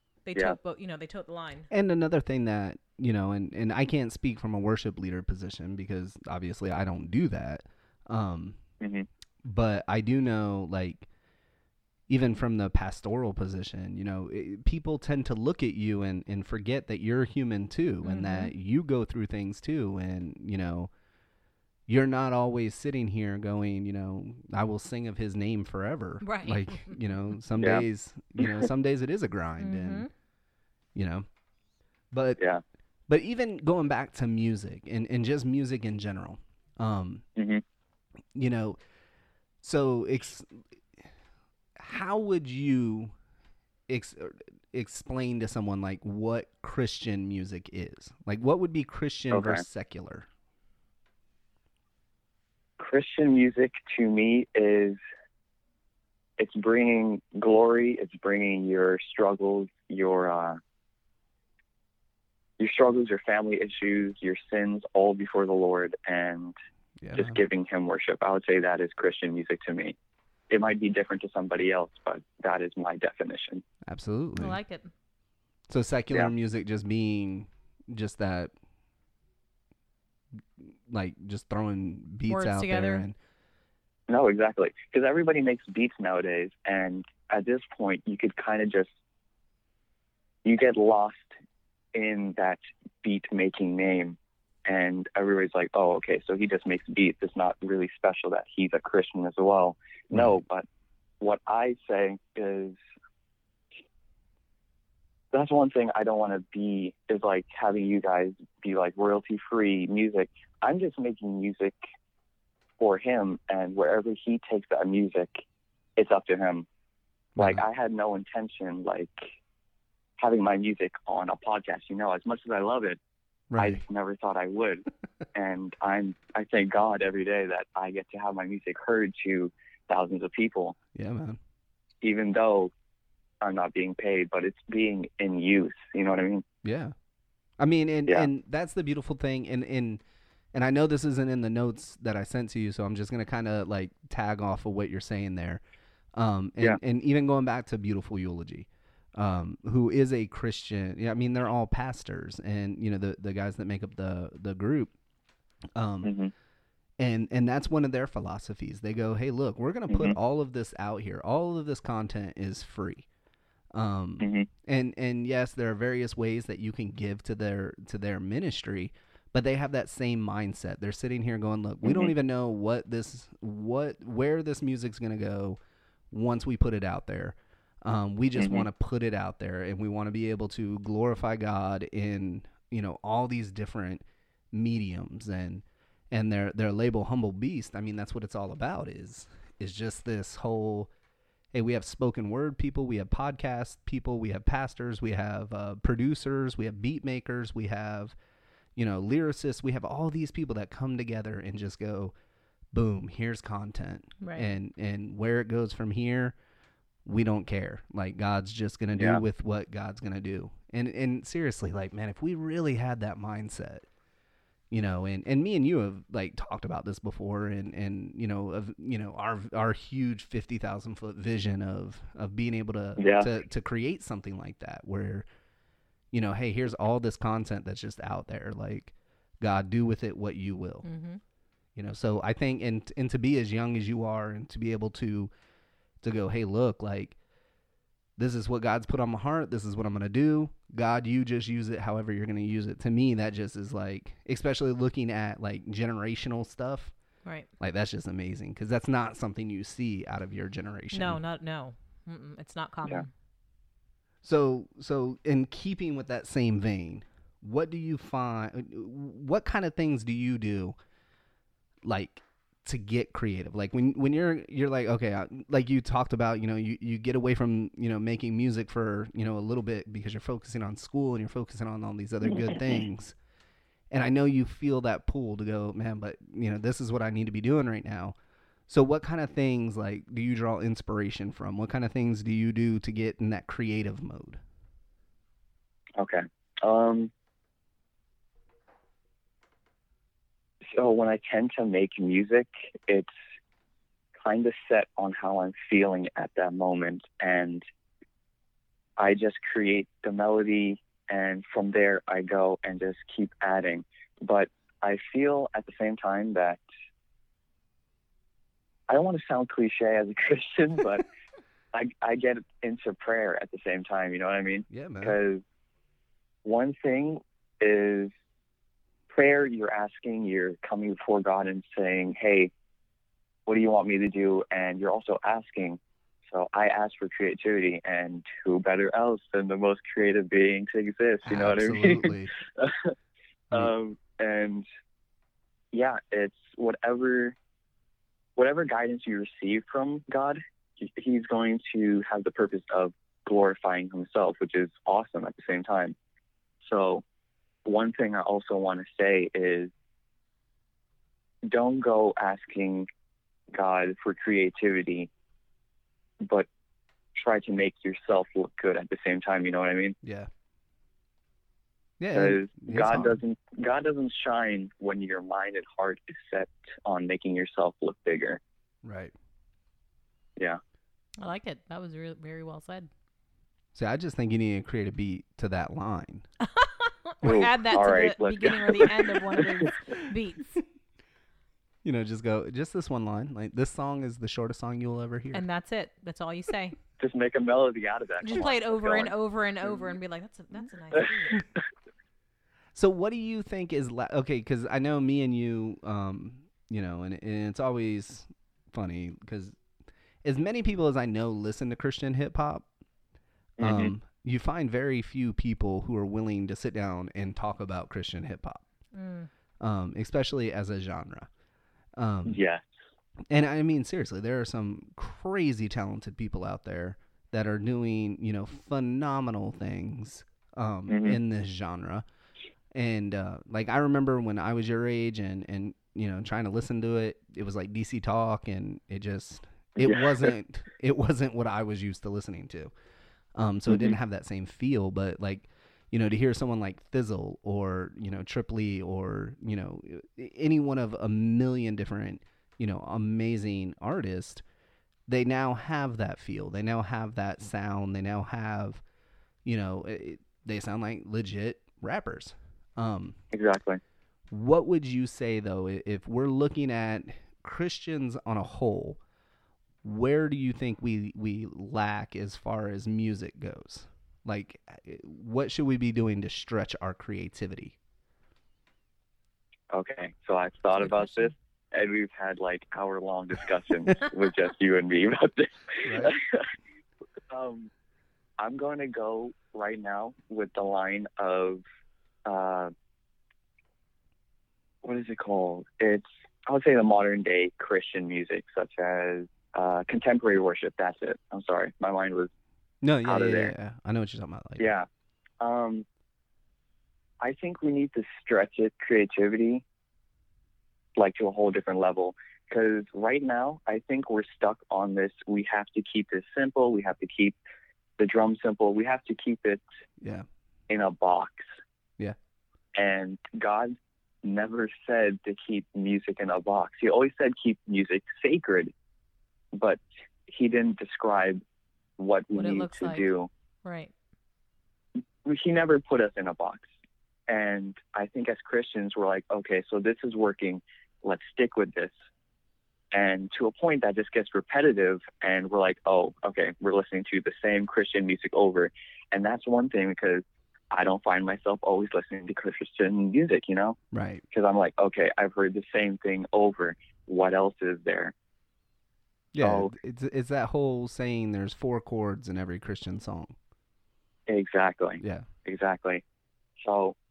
They Yeah. tote, both, you know, they tote the line. And another thing that you know, and and I can't speak from a worship leader position because obviously I don't do that. Um, hmm but I do know like even from the pastoral position, you know, i people tend to look at you and and forget that you're human too, Mhm. and that you go through things too, and you know. You're not always sitting here going, you know, I will sing of his name forever. Right. Like, you know, some Yeah. days, you know, some days it is a grind and Mhm. you know. But yeah, but even going back to music and, and just music in general, um, hmm you know, so ex- how would you ex- explain to someone like what Christian music is? Like, what would be Christian Okay. versus secular? Christian music to me is it's bringing glory. It's bringing your struggles, your uh, your struggles, your family issues, your sins, all before the Lord, and Yeah, just giving Him worship. I would say that is Christian music to me. It might be different to somebody else, but that is my definition. absolutely. I like it. so secular Yeah. music just being just that, like just throwing beats Words out together. there and No, exactly. Because everybody makes beats nowadays, and at this point, you could kind of just you get lost in that beat making name, and everybody's like, "Oh, okay, so he just makes beats. It's not really special that he's a Christian as well." No, but what I say is that's one thing I don't want to be is like having you guys be like royalty free music. I'm just making music for him and wherever he takes that music it's up to him like i had no intention like having my music on a podcast you know as much as i love it right. i never thought i would and i'm i thank god every day that i get to have my music heard to thousands of people yeah, man. even though i'm not being paid but it's being in use you know what i mean Yeah. I mean, and Yeah. and that's the beautiful thing, and and and I know this isn't in the notes that I sent to you, so I'm just gonna kind of like tag off of what you're saying there. Um, and Yeah. and even going back to beautiful eulogy, um, who is a Christian. Yeah, I mean they're all pastors, and you know the the guys that make up the the group. Um, hmm and and that's one of their philosophies they go hey look we're going to put Mhm. all of this out here all of this content is free um hmm and and yes there are various ways that you can give to their to their ministry but they have that same mindset they're sitting here going look we don't Mhm. even know what this what where this music's going to go once we put it out there um, we just Mhm. want to put it out there and we want to be able to glorify god in you know all these different mediums and and their their label humble beast i mean that's what it's all about is is just this whole hey we have spoken word people we have podcast people we have pastors we have uh, producers we have beat makers we have you know lyricists we have all these people that come together and just go boom here's content Right. and and where it goes from here we don't care like god's just gonna do Yeah. with what god's gonna do and and seriously like man if we really had that mindset you know and and me and you have like talked about this before and and you know of you know our our huge 50,000 foot vision of of being able to Yeah. to to create something like that where you know hey here's all this content that's just out there like god do with it what you will Mm-hmm. you know so i think and and to be as young as you are and to be able to to go hey look like this is what god's put on my heart this is what i'm going to do god you just use it however you're going to use it to me that just is like especially looking at like generational stuff Right. like that's just amazing because that's not something you see out of your generation No, not no. Mm-mm, it's not common. So, so in keeping with that same vein, what do you find? What kind of things do you do, like, to get creative? Like when when you're you're like okay, like you talked about, you know, you you get away from you know making music for you know a little bit because you're focusing on school and you're focusing on all these other good things. And I know you feel that pull to go, man, but you know this is what I need to be doing right now. So what kind of things like do you draw inspiration from? What kind of things do you do to get in that creative mode? Okay. Um, so when I tend to make music, it's kind of set on how I'm feeling at that moment, and I just create the melody, and from there I go and just keep adding. But I feel at the same time that I don't want to sound cliche as a Christian, but I I get into prayer at the same time. You know what I mean? Yeah, man. because one thing is prayer you're asking you're coming before god and saying hey what do you want me to do and you're also asking so i ask for creativity and who better else than the most creative beings exist you know what i mean Absolutely. um, and yeah, it's whatever whatever guidance you receive from God, He's going to have the purpose of glorifying Himself, which is awesome at the same time. So, one thing I also want to say is don't go asking God for creativity, but try to make yourself look good at the same time. You know what I mean? Yeah. Yeah. because God hard. doesn't God doesn't shine when your mind and heart is set on making yourself look bigger. Right. Yeah. I like it. That was re- very well said. See, I just think you need to create a beat to that line. Or Ooh, add that to right, the beginning go. or the end of one of these beats, You know, just go just this one line. Like this song is the shortest song you'll ever hear. and that's it. That's all you say. Just make a melody out of that. Just Come play on, it over and over and over, and be like, "That's a that's a nice beat." So what do you think is la- okay? Because I know me and you, um, you know, and, and it's always funny because as many people as I know listen to Christian hip hop, Mhm. um, you find very few people who are willing to sit down and talk about Christian hip hop, Mm. um, especially as a genre. Um, Yeah. and I mean seriously, there are some crazy talented people out there that are doing you know phenomenal things um, Mhm. in this genre. And uh, like I remember when I was your age and and you know trying to listen to it, it was like DC Talk, and it just it Yeah. wasn't it wasn't what I was used to listening to. Um, so it didn't Mhm. have that same feel, but like you know to hear someone like Thi'sl or you know Trip Lee or you know any one of a million different you know amazing artists they now have that feel they now have that sound they now have you know it, they sound like legit rappers um Exactly. What would you say though, if we're looking at Christians on a whole? Where do you think we we lack as far as music goes? Like, uh, what should we be doing to stretch our creativity? Okay, so I've thought about this, and we've had like hour long discussions with just you and me about this. Right. um, I'm going to go right now with the line of, uh, what is it called? It's I would say the modern day Christian music, such as uh, contemporary worship. That's it. I'm sorry, my mind was No, yeah, Out of yeah, there. yeah. I know what you're talking about. Like, yeah. Um, I think we need to stretch it creativity like to a whole different level because right now I think we're stuck on this. We have to keep this simple. We have to keep the drum simple. We have to keep it yeah, in a box. Yeah. And God never said to keep music in a box. He always said keep music sacred, but he didn't describe what we What it need to like. do Right. he never put us in a box. And I think as Christians, we're like, okay, so this is working. Let's stick with this. And to a point that just gets repetitive, and we're like, oh, okay, we're listening to the same Christian music over. And that's one thing because I don't find myself always listening to Christian music, you know, right. because I'm like, okay, I've heard the same thing over. What else is there? Yeah, So- it's it's that whole saying. There's four chords in every Christian song. Exactly. Yeah, Exactly. So,